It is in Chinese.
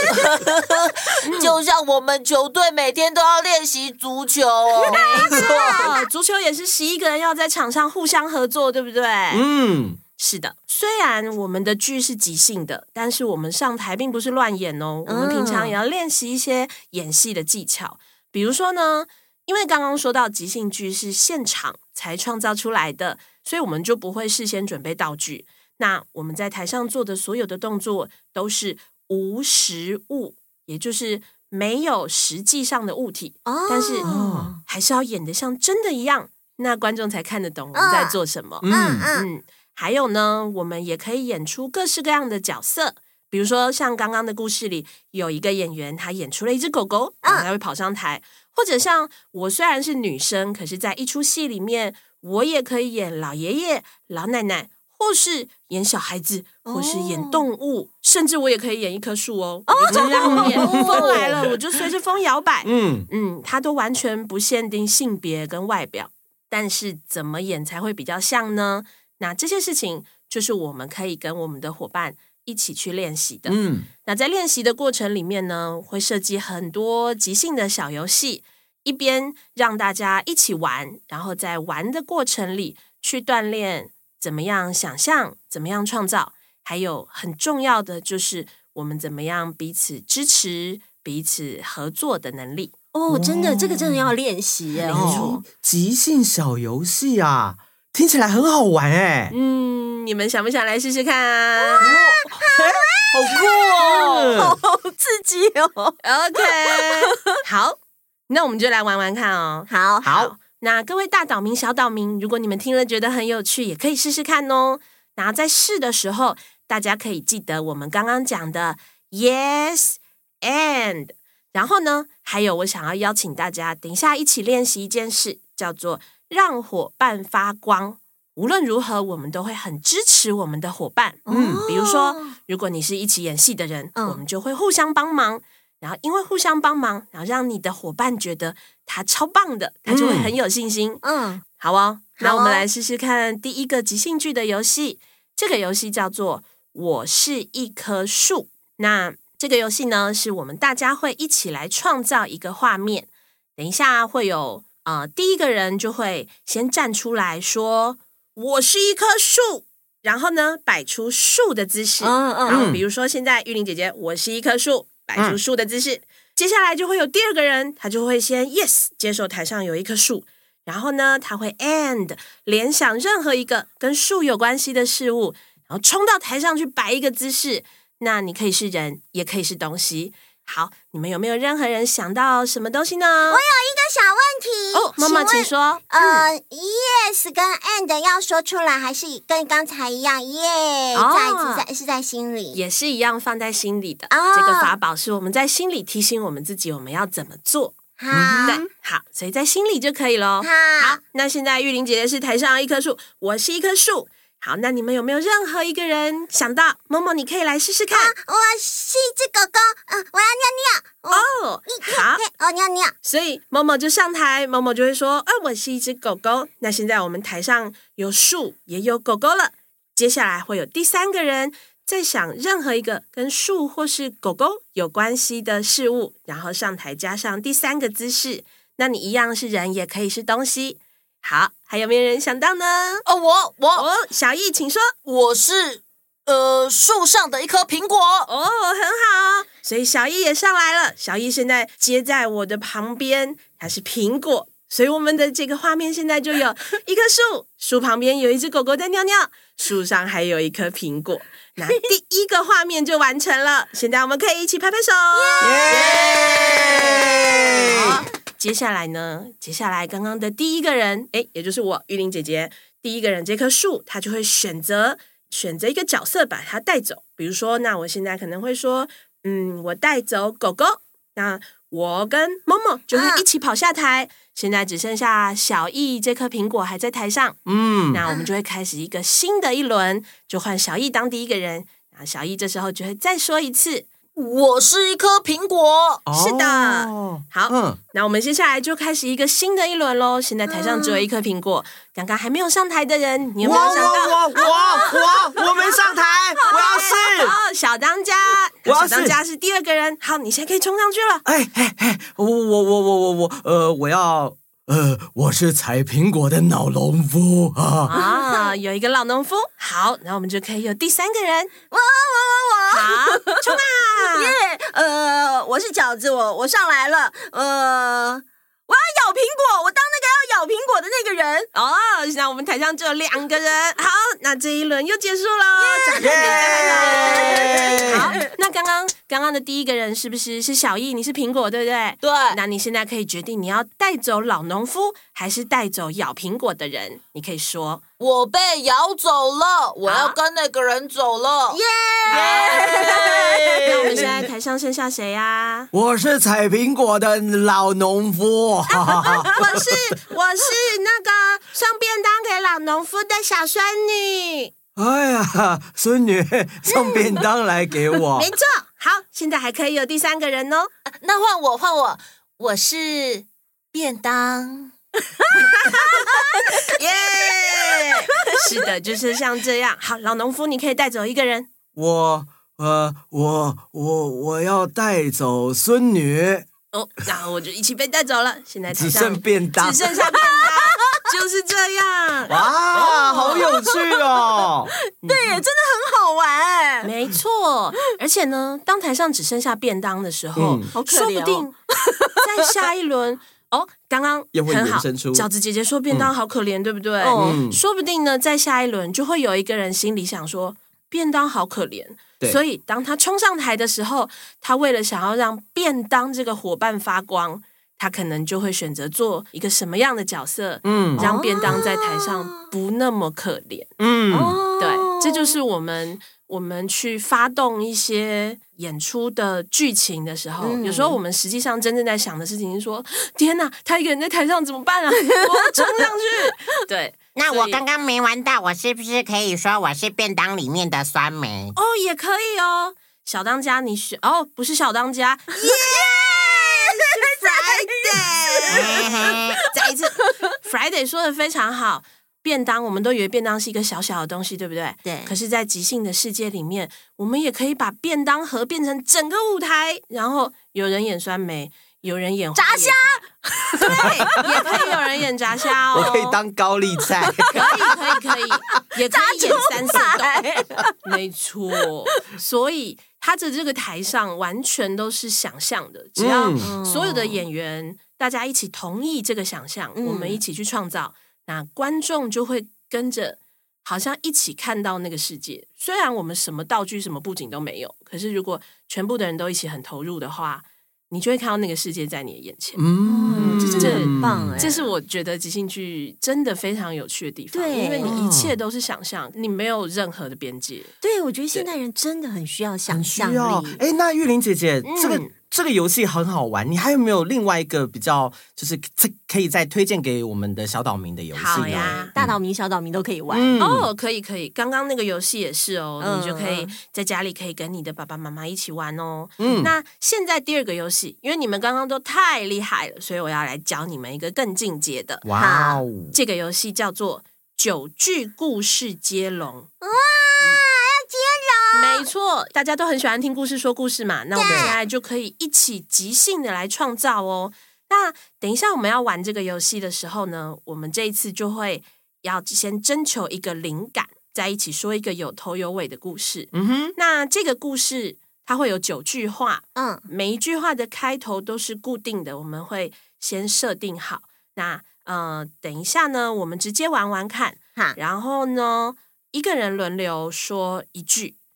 次，就像我们球队每天都要练习足球，没错，足球也是十一个人要在场上互相合作，对不对？嗯。是的，虽然我们的剧是即兴的，但是我们上台并不是乱演哦。我们平常也要练习一些演戏的技巧，比如说呢，因为刚刚说到即兴剧是现场才创造出来的，所以我们就不会事先准备道具。那我们在台上做的所有的动作都是无实物，也就是没有实际上的物体，但是还是要演得像真的一样，那观众才看得懂我们在做什么。嗯嗯。还有呢，我们也可以演出各式各样的角色，比如说像刚刚的故事里，有一个演员他演出了一只狗狗，然后他会跑上台；或者像我虽然是女生，可是在一出戏里面，我也可以演老爷爷、老奶奶，或是演小孩子，或是演动物，甚至我也可以演一棵树哦。哦这样 演，风来了，我就随着风摇摆。嗯嗯，它都完全不限定性别跟外表，但是怎么演才会比较像呢？那这些事情就是我们可以跟我们的伙伴一起去练习的。嗯，那在练习的过程里面呢，会设计很多即兴的小游戏，一边让大家一起玩，然后在玩的过程里去锻炼怎么样想象，怎么样创造，还有很重要的就是我们怎么样彼此支持、彼此合作的能力。哦，真的，这个真的要练习耶。哦，即兴小游戏啊。听起来很好玩哎，嗯，你们想不想来试试看啊？好酷哦，好刺激哦。OK，好，那我们就来玩玩看哦。好好，那各位大岛民、小岛民，如果你们听了觉得很有趣，也可以试试看哦。然后在试的时候，大家可以记得我们刚刚讲的 Yes and，然后呢，还有我想要邀请大家，等一下一起练习一件事，叫做。让伙伴发光。无论如何，我们都会很支持我们的伙伴。嗯，比如说，如果你是一起演戏的人，嗯，我们就会互相帮忙。然后，因为互相帮忙，然后让你的伙伴觉得他超棒的，他就会很有信心。嗯，好哦。那我们来试试看第一个即兴剧的游戏。这个游戏叫做“我是一棵树”。那这个游戏呢，是我们大家会一起来创造一个画面。等一下会有。啊、呃，第一个人就会先站出来说：“我是一棵树。”然后呢，摆出树的姿势。嗯嗯然后比如说现在玉玲姐姐，我是一棵树，摆出树的姿势。接下来就会有第二个人，他就会先 yes 接受台上有一棵树，然后呢，他会 and 联想任何一个跟树有关系的事物，然后冲到台上去摆一个姿势。那你可以是人，也可以是东西。好，你们有没有任何人想到什么东西呢？我有一个小问题哦，妈妈，请说。呃、yes 跟 and 要说出来，还是跟刚才一样耶？哦在一起在是在心里。也是一样放在心里的。哦这个法宝是我们在心里提醒我们自己，我们要怎么做。好，对，好，所以在心里就可以喽。好好，那现在玉玲姐姐是台上一棵树，我是一棵树。好，那你们有没有任何一个人想到？某某，你可以来试试看。我是一只狗狗，嗯、我要尿尿。哦，好，我，尿尿。所以某某就上台，某某就会说：“啊，我是一只狗狗。”那现在我们台上有树，也有狗狗了。接下来会有第三个人在想任何一个跟树或是狗狗有关系的事物，然后上台加上第三个姿势。那你一样是人，也可以是东西。好，还有没有人想到呢？哦，我我哦，小易，请说。我是呃树上的一颗苹果。哦，很好，所以小易也上来了。小易现在接在我的旁边，它是苹果，所以我们的这个画面现在就有一棵树，树旁边有一只狗狗在尿尿，树上还有一颗苹果。那第一个画面就完成了，现在我们可以一起拍拍手。耶！好，接下来呢？接下来刚刚的第一个人，诶，也就是我玉玲姐姐，第一个人这棵树，她就会选择选择一个角色把它带走。比如说，那我现在可能会说，嗯，我带走狗狗，那我跟某某就会一起跑下台。现在只剩下小易这颗苹果还在台上，嗯，那我们就会开始一个新的一轮，就换小易当第一个人。那小易这时候就会再说一次。我是一颗苹果。是的哦好，嗯，那我们接下来就开始一个新的一轮喽。现在台上只有一颗苹果，刚刚还没有上台的人，你有没有想到？我我我我没上台，我要是。哦，小当家，我要小当家是第二个人。好，你现在可以冲上去了。哎哎哎，我我我我我我呃，我要呃，我是采苹果的老农夫啊。啊，有一个老农夫。好，然后我们就可以有第三个人。我我我我，好，冲啊！耶！呃，我是饺子，我我上来了。呃，我要咬苹果，我当那个要咬苹果的那个人。哦，现在我们台上只有两个人。好，那这一轮又结束了。好，那刚刚刚刚的第一个人是不是是小易？你是苹果，对不对？对，那你现在可以决定你要带走老农夫，还是带走咬苹果的人？你可以说。我被咬走了，我要跟那个人走了。耶！那我们现在台上剩下谁呀？我是采苹果的老农夫。我是我是那个送便当给老农夫的小孙女。哎呀，孙女送便当来给我没。错，好，现在还可以有第三个人哦。那换我，换我，我是便当。耶！是的，就是像这样。好，老农夫，你可以带走一个人。我呃，我我我要带走孙女，哦，然后我就一起被带走了。现在只剩便当只。剩下便当，就是这样。哇，好有趣哦！对耶，真的很好玩哎。没错，而且呢，当台上只剩下便当的时候，嗯好可怜哦说不定在下一轮哦，刚刚很好，饺子姐姐说便当好可怜，对不对？嗯。说不定呢，在下一轮就会有一个人心里想说便当好可怜，所以当他冲上台的时候，他为了想要让便当这个伙伴发光，他可能就会选择做一个什么样的角色，嗯。让便当在台上不那么可怜。嗯，对，这就是我们我们去发动一些演出的剧情的时候，嗯有时候我们实际上真正在想的事情是说：天哪，他一个人在台上怎么办啊？我要冲上去！对，那我刚刚没玩到，我是不是可以说我是便当里面的酸梅？哦，也可以哦。小当家，你是哦，不是小当家，耶、是 Friday。再一次，Friday 说的非常好。便当，我们都以为便当是一个小小的东西，对不对？对可是，在即兴的世界里面，我们也可以把便当盒变成整个舞台，然后有人演酸梅，有人演炸虾，对，也可以有人演炸虾哦。我可以当高丽菜，可以，可以，可以，也可以演三色豆，没错。所以他的这个台上完全都是想象的，只要所有的演员大家一起同意这个想象，嗯、我们一起去创造，那观众就会跟着。好像一起看到那个世界，虽然我们什么道具、什么布景都没有，可是如果全部的人都一起很投入的话，你就会看到那个世界在你的眼前。嗯，这真的很棒哎！这是我觉得即兴剧真的非常有趣的地方，对，因为你一切都是想象，你没有任何的边界。对，我觉得现代人真的很需要想象力。哎，那玉玲姐姐，这个。这个游戏很好玩，你还有没有另外一个比较，就是这可以再推荐给我们的小岛民的游戏呢？好呀，大岛民、小岛民都可以玩、嗯、哦，可以可以。刚刚那个游戏也是哦，嗯、你就可以在家里可以跟你的爸爸妈妈一起玩哦。嗯，那现在第二个游戏，因为你们刚刚都太厉害了，所以我要来教你们一个更进阶的。哇哦，这个游戏叫做九句故事接龙。哇！没错，大家都很喜欢听故事、说故事嘛。那我们现在就可以一起即兴的来创造哦。那等一下我们要玩这个游戏的时候呢，我们这一次就会要先征求一个灵感，在一起说一个有头有尾的故事。嗯哼，那这个故事它会有九句话，嗯，每一句话的开头都是固定的，我们会先设定好。那呃，等一下呢，我们直接玩玩看。哈，然后呢，一个人轮流说一句。